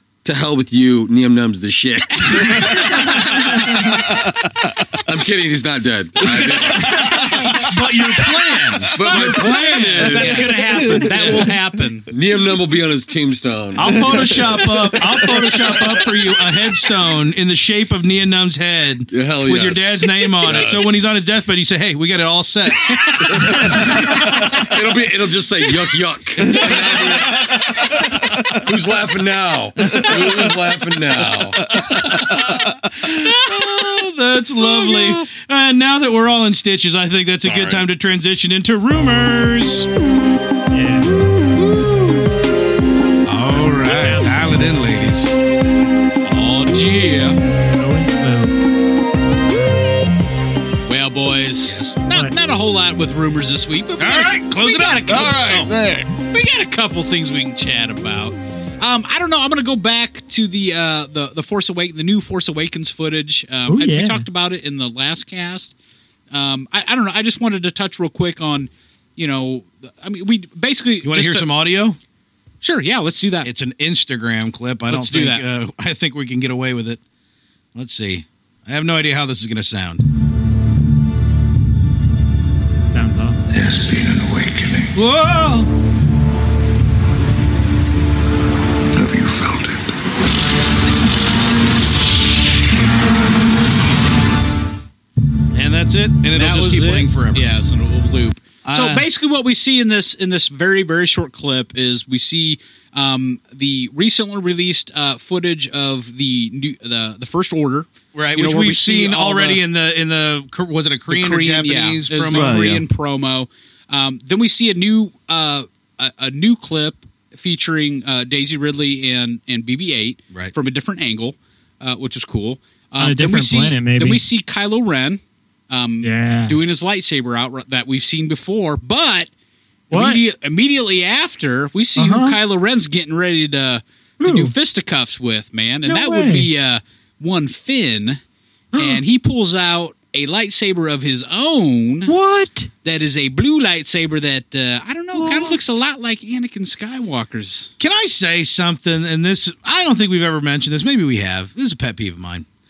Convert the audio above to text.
"To hell with you, Neum Num's the shit." I'm kidding. He's not dead. I but your plan. did- but my plan That's is gonna happen. That will happen. Neum Num will be on his tombstone. I'll Photoshop up. I'll Photoshop up for you a headstone in the shape of Nia Num's head Hell with yes. your dad's name on it. So Yes. when he's on his deathbed, you say, "Hey, we got it all set." It'll be. It'll just say yuck yuck. And I'll be like, Who's laughing now? Who's laughing now? Oh, That's lovely. and now that we're all in stitches, I think that's a good Sorry. time to transition into rumors. Yeah. All right, dial it in, ladies. Oh, yeah. Always will. Well, boys, not, not a whole lot with rumors this week, but we got a- close we got a couple- oh. there. we got a couple things we can chat about. Um, I don't know. I'm going to go back to the uh, the the Force Awak the new Force Awakens footage. Um, Ooh, I- We yeah. talked about it in the last cast. Um, I, I don't know. I just wanted to touch real quick on, you know, I mean, we basically. You want to hear some audio? Sure. Yeah, let's do that. It's an Instagram clip. I Let's don't do think. Uh, I think we can get away with it. Let's see. I have no idea how this is going to sound. Sounds awesome. Whoa! Have you felt it? And that's it. And it'll That just was keep it. playing forever. Yeah, it's an old loop. Uh, so basically, what we see in this in this very very short clip is we see um, the recently released uh, footage of the new the the first order, Right, You know, which where we've we see seen all already the- in the in the K- was it a the Korean, or Japanese yeah, it was a promo? Right, Korean promo. Um, then we see a new uh, a, a new clip featuring uh, Daisy Ridley and and BB-8 Right. from a different angle, uh, which is cool. a Um, then we different see, planet, maybe. Then we see Kylo Ren. Um, Yeah. doing his lightsaber out that we've seen before, but What? immedi- immediately after we see Uh-huh. who Kylo Ren's getting ready to, to Who? do fisticuffs with, man, and No that way. would be uh, one Finn, and he pulls out a lightsaber of his own What? that is a blue lightsaber that uh, I don't know, kind of looks a lot like Anakin Skywalker's. Can I say something? And this, I don't think we've ever mentioned this. Maybe we have. This is a pet peeve of mine.